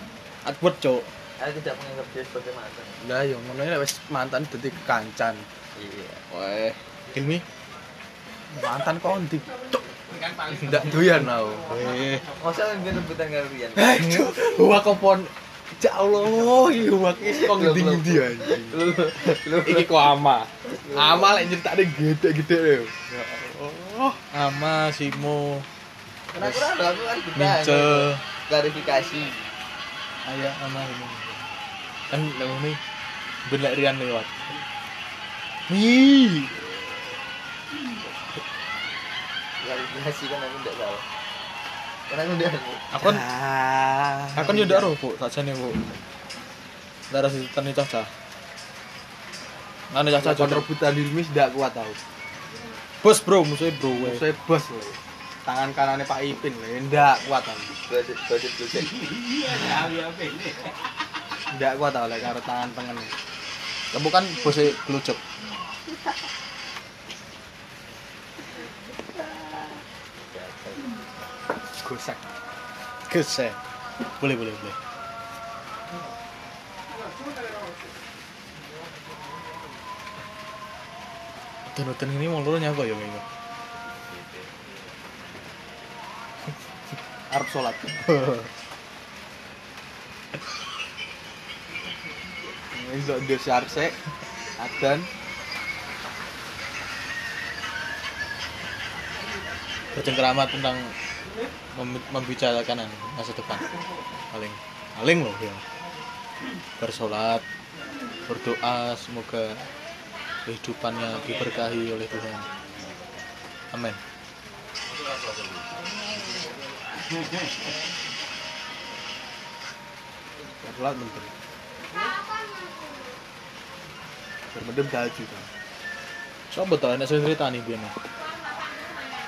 Awkward cok. Aku tidak menganggap dia sebagai mantan. Lah ya ngono ya wis mantan dadi kancan. Iya. Wah. Ilmi. Mantan kok ndi? Kan paling Ndak doyan aku. Eh. Masa lebih rebutan kalian? Eh, Wah kompon. Ya Allah, iki wak iki kok ngendi-ngendi anjing. Lu lu Iki kok ama. Ama lek nyeritakne gede-gede lho. Ya Allah. Ama Simo. Kenapa kurang lho, aku kan Mince. ditanya klarifikasi. Ayo ama Simo. Kan lho nih. Ben lek Rian lewat. Nih. Klarifikasi kan aku tidak tahu. Karena aku tidak tahu. Aku kan aku kan yo ndak roh, Bu. Sajane, Bu. Ndak roh diteni cah-cah. Ngene cah-cah Cacau cocok. rebutan Hilmi ndak kuat tau. Bos, Bro, musuhe Bro. weh. Saya bos lho. Tangan kanannya Pak Ipin lho, ndak kuat tau. Budget budget budget. ya ya ini. Ndak kuat tau lek karo tangan tengen. Kamu kan bosnya Glojok. Gosek. Gese. eh. Boleh, boleh, boleh. Udan-udan ini mau lurus nyapa ya, Minggu? Arab sholat. Iso ndek arse. Adan. Bercengkerama tentang mem- membicarakan anu, masa depan. Paling, paling loh ya. Bersolat, berdoa, semoga kehidupannya diberkahi oleh Tuhan. Amin. Sholat mendem. Bermendem tahajud. Coba tau enak sing cerita nih biyen.